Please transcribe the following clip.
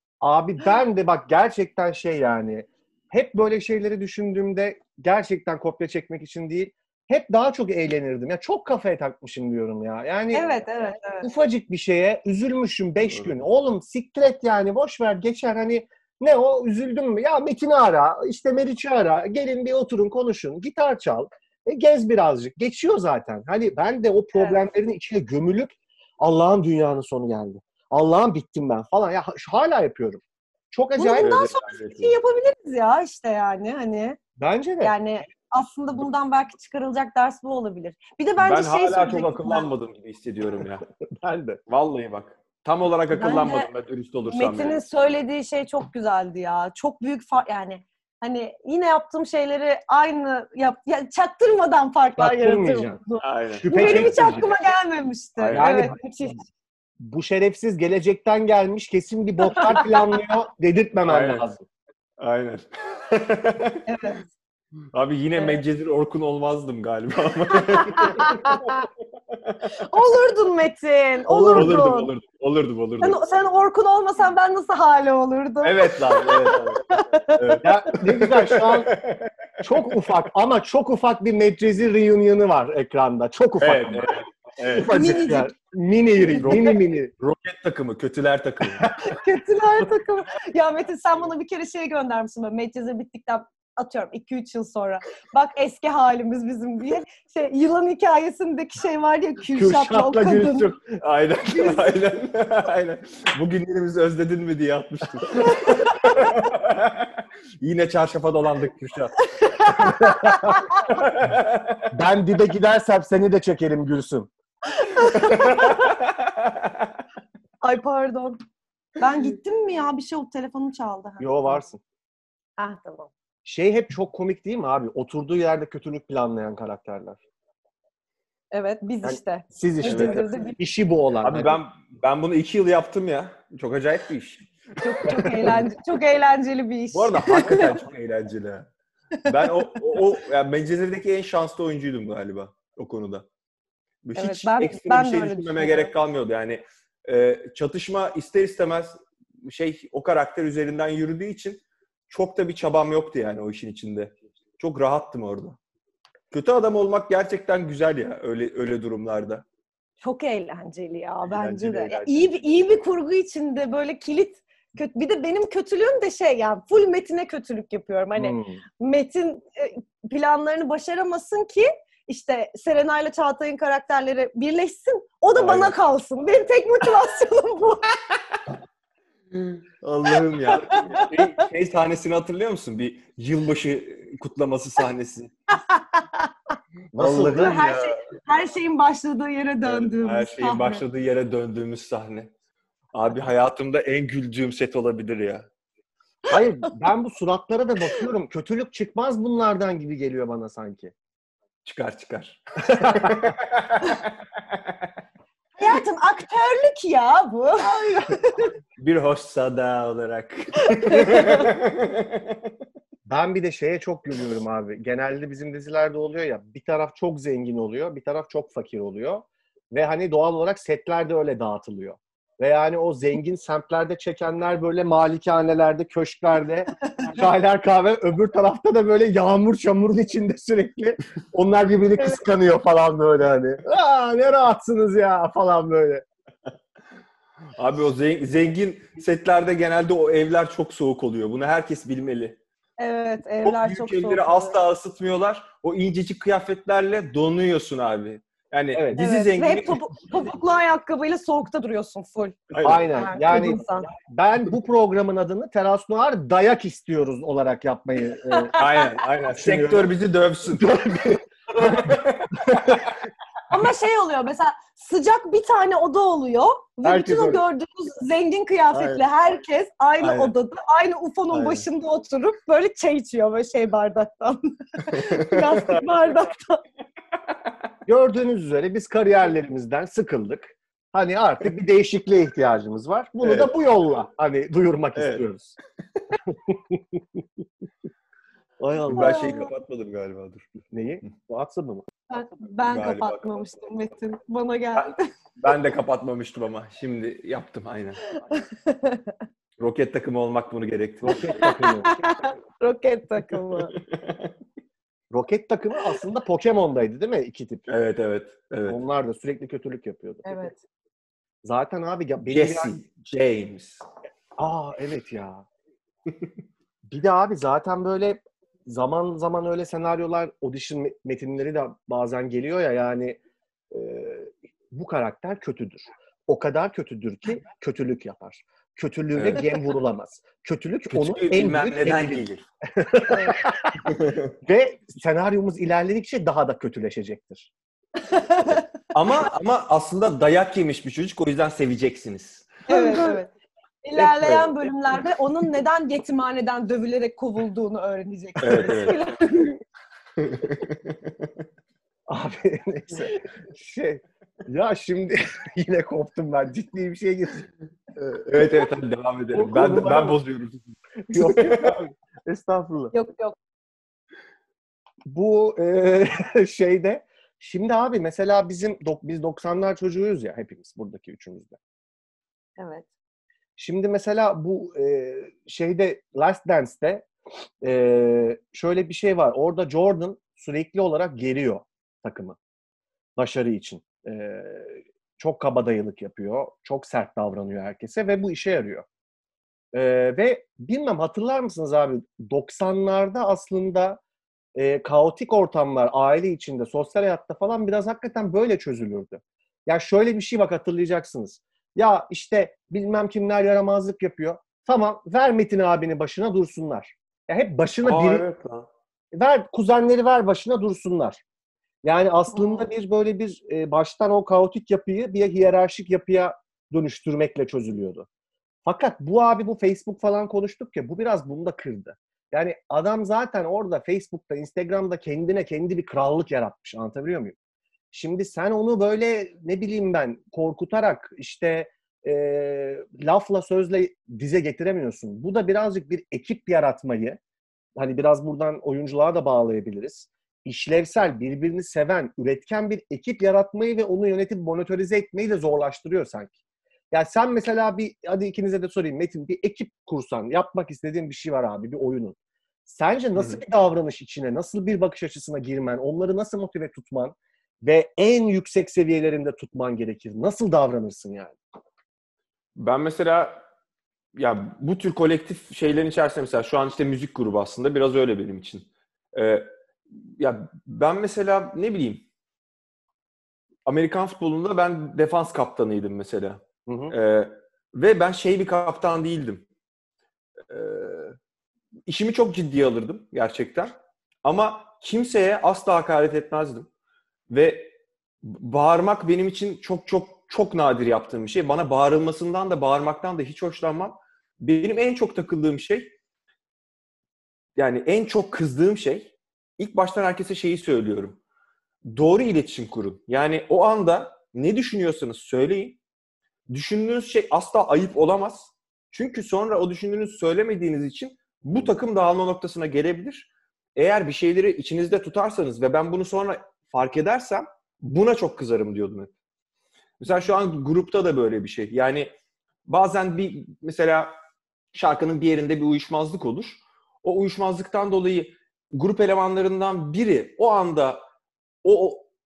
Abi ben de bak gerçekten şey yani hep böyle şeyleri düşündüğümde gerçekten kopya çekmek için değil hep daha çok eğlenirdim. Ya çok kafaya takmışım diyorum ya. Yani evet, evet, evet. ufacık bir şeye üzülmüşüm 5 Evet. gün. Oğlum siklet yani boş ver geçer hani ne o üzüldün mü? Ya Metin'i ara, işte Meriç'i ara, gelin bir oturun konuşun, gitar çal, e, gez birazcık. Geçiyor zaten. Hani ben de o problemlerin içine gömülüp Allah'ın dünyanın sonu geldi. Allah'ın bittim ben falan. Ya ha- hala yapıyorum. Çok acayip. Bundan Evet, sonra evet, bir şey yapabiliriz ya işte yani hani Bence de. yani aslında bundan belki çıkarılacak ders bu olabilir. Bir de bence ben şey hala çok ben. akıllanmadım gibi hissediyorum ya. Ben de. Vallahi bak. Tam olarak akıllanmadım ben dürüst olursam. Metin'in yani. söylediği şey çok güzeldi ya. Çok büyük fark yani. Hani yine yaptığım şeyleri aynı yap yani çaktırmadan farklar yaratırım. Aynen. Bu benim hiç aklıma gelmemişti. Aynen. Yani- evet, müthiş. Bu şerefsiz gelecekten gelmiş kesin bir botlar planlıyor dedirtmemen Aynen. lazım. Aynen. Evet. Abi yine Evet. Medcezir Orkun olmazdım galiba. Olurdun Metin. Olurdun. olurdum, olurdum, olurdum, olurdum. Sen, sen Orkun olmasan ben nasıl hale olurdum? Evet lan, evet. evet. evet. Ya ne güzel şu an çok ufak ama çok ufak bir Medcezir reunion'ı var ekranda. Çok ufak. evet, ama. evet, evet. Ufacık yani. Mini, mini mini. Roket takımı, kötüler takımı. Kötüler takımı. Ya Metin sen bana bir kere şey göndermişsin böyle Medcezir bittikten atıyorum 2-3 yıl sonra. Bak eski halimiz bizim diye. Şey yılan hikayesindeki şey var ya Kürşat'la o Kürşat'la kadın. Gülsüm. Aynen, aynen, aynen. Bugünlerimizi özledin mi diye atmıştım. Yine çarşafa dolandık Kürşat. Ben dibe gidersem seni de çekerim Gülsüm. Ay pardon. Ben gittim mi ya? Bir şey oldu. Telefonum çaldı. Ha. Yo varsın. Ah tamam. Şey hep çok komik değil mi abi? Oturduğu yerde kötülük planlayan karakterler. Evet biz Yani- işte. Siz işte. Bir- İşi bu olan. Abi ben ben bunu iki yıl yaptım ya. Çok acayip bir iş. Çok çok eğlenceli, çok eğlenceli bir iş. Bu arada hakikaten çok eğlenceli. Ben o, o, o yani Medcezir'deki en şanslı oyuncuydum galiba o konuda. Hiç Evet, ben- ekstra ben bir şey öyle düşünmeme düşünüyorum. gerek kalmıyordu. Yani e, çatışma ister istemez şey o karakter üzerinden yürüdüğü için çok da bir çabam yoktu yani o işin içinde. Çok rahattım orada. Kötü adam olmak gerçekten güzel ya öyle öyle durumlarda. Çok eğlenceli ya bence Eğlenceli, de. Ya eğlenceli. iyi bir iyi bir kurgu içinde böyle kilit kötü. Bir de benim kötülüğüm de şey yani full Metin'e kötülük yapıyorum. Hani Hmm. Metin e, planlarını başaramasın ki işte Serena ile Çağatay'ın karakterleri birleşsin. O da Aynen. bana kalsın. Benim tek motivasyonum bu. Allah'ım ya. Şey, şey sahnesini hatırlıyor musun? Bir yılbaşı kutlaması sahnesi. Nasıldı? Allah'ım her ya. şey her şeyin başladığı yere döndüğümüz Her şeyin sahne. başladığı yere döndüğümüz sahne. Abi hayatımda en güldüğüm set olabilir ya. Hayır ben bu suratlara da bakıyorum. Kötülük çıkmaz bunlardan gibi geliyor bana sanki. Çıkar çıkar. Hayatım aktörlük ya bu. bir hoş sada olarak. Ben bir de şeye çok gülüyorum abi. Genelde bizim dizilerde oluyor ya bir taraf çok zengin oluyor, bir taraf çok fakir oluyor. Ve hani doğal olarak setler de öyle dağıtılıyor. Ve yani o zengin semtlerde çekenler böyle malikanelerde, köşklerde çaylar kahve. Öbür tarafta da böyle yağmur çamurun içinde sürekli onlar birbirini kıskanıyor falan böyle hani. Aa ne rahatsınız ya falan böyle. Abi o zen- zengin setlerde genelde o evler çok soğuk oluyor. Bunu herkes bilmeli. Evet Çok evler büyük çok, evleri soğuk. asla ısıtmıyorlar. O incecik kıyafetlerle donuyorsun abi. Yani Evet. dizi Evet, zengini... Ve hep topu- topuklu ayakkabıyla soğukta duruyorsun full. Aynen. Ha, Yani ben bu programın adını Teras Noir dayak istiyoruz olarak yapmayı e, Aynen, aynen. Sektör bizi dövsün. Ama şey oluyor mesela sıcak bir tane oda oluyor ve Herkes bütün o gördüğünüz zengin kıyafetli herkes aynı Aynen. odada aynı UFO'nun Aynen. başında oturup böyle çay içiyor böyle şey bardaktan. Plastik bardaktan. Gördüğünüz üzere biz kariyerlerimizden sıkıldık. Hani artık bir değişikliğe ihtiyacımız var. Bunu da Evet. bu yolla hani duyurmak Evet. istiyoruz. Ay Allah. ben şeyi kapatmadım galiba dur. Neyi? WhatsApp'ı mı? Ben, ben Galiba kapatmamıştım Metin. Bana geldi. Ben de kapatmamıştım ama şimdi yaptım aynen. Roket takımı olmak bunu gerektiriyor. Roket takımı. Roket takımı. Roket takımı aslında Pokemon'daydı değil mi? İki tip. evet evet evet. Onlar da sürekli kötülük yapıyordu. Evet. Zaten abi ya benim Jesse, yani- James. Aa evet ya. bir de abi zaten böyle zaman zaman öyle senaryolar, audition met- metinleri de bazen geliyor ya yani e, bu karakter kötüdür. O kadar kötüdür ki kötülük yapar. Kötülüğüne Evet. gem vurulamaz. Kötülük onun Kötülüğü en bilmem büyük neden engeli. gelir. Ve senaryomuz ilerledikçe daha da kötüleşecektir. ama ama aslında dayak yemiş bir çocuk o yüzden seveceksiniz. evet evet. İlerleyen bölümlerde onun neden yetimhaneden dövülerek kovulduğunu öğreneceksiniz. Evet, Abi neyse. Şey, ya şimdi yine koptum ben. Ciddi bir şey getirdim. evet evet hadi devam edelim. O Ben ben bozuyorum. yok yok abi. Estağfurullah. yok yok. Bu e, şeyde şimdi abi mesela bizim dok- biz 90'lar çocuğuyuz ya hepimiz buradaki üçümüz de. Evet. Şimdi mesela bu e, şeyde Last Dance'te e, şöyle bir şey var. Orada Jordan sürekli olarak geriyor takımı başarı için. E, çok kabadayılık yapıyor. Çok sert davranıyor herkese ve bu işe yarıyor. E, ve bilmem hatırlar mısınız abi 90'larda aslında e, kaotik ortamlar aile içinde, sosyal hayatta falan biraz hakikaten böyle çözülürdü. Ya şöyle bir şey bak hatırlayacaksınız. Ya işte bilmem kimler yaramazlık yapıyor. Tamam ver Metin abini başına dursunlar. Ya hep başına Aa, biri evet lan. ver kuzenleri ver başına dursunlar. Yani aslında bir böyle bir e, baştan o kaotik yapıyı bir hiyerarşik yapıya dönüştürmekle çözülüyordu. Fakat bu abi bu Facebook falan konuştuk ya bu biraz bunu da kırdı. Yani adam zaten orada Facebook'ta, Instagram'da kendine kendi bir krallık yaratmış. Anlatabiliyor muyum? Şimdi sen onu böyle ne bileyim ben korkutarak işte e, lafla sözle dize getiremiyorsun. Bu da birazcık bir ekip yaratmayı hani biraz buradan oyunculuğa da bağlayabiliriz. İşlevsel, birbirini seven, üretken bir ekip yaratmayı ve onu yönetip monitörize etmeyi de zorlaştırıyor sanki. Ya sen mesela bir, hadi ikinize de sorayım Metin, bir ekip kursan, yapmak istediğin bir şey var abi, bir oyunun. Sence nasıl bir davranış içine, nasıl bir bakış açısına girmen, onları nasıl motive tutman ve en yüksek seviyelerinde tutman gerekir? Nasıl davranırsın yani? Ben mesela ya bu tür kolektif şeylerin içerisinde mesela şu an işte müzik grubu aslında biraz öyle benim için. Ee, ya ben mesela ne bileyim Amerikan futbolunda ben defans kaptanıydım mesela. Hı hı. Ee, ve ben şey bir kaptan değildim. Ee, işimi çok ciddiye alırdım gerçekten. Ama kimseye asla hakaret etmezdim. Ve bağırmak benim için çok çok çok nadir yaptığım bir şey. Bana bağırılmasından da bağırmaktan da hiç hoşlanmam. Benim en çok takıldığım şey yani en çok kızdığım şey ilk baştan herkese şeyi söylüyorum. Doğru iletişim kurun. Yani o anda ne düşünüyorsanız söyleyin. Düşündüğünüz şey asla ayıp olamaz. Çünkü sonra o düşündüğünüz söylemediğiniz için bu takım dağılma noktasına gelebilir. Eğer bir şeyleri içinizde tutarsanız ve ben bunu sonra fark edersem buna çok kızarım diyordum hep. Mesela şu an grupta da böyle bir şey. Yani bazen bir mesela şarkının bir yerinde bir uyuşmazlık olur. O uyuşmazlıktan dolayı grup elemanlarından biri o anda o, o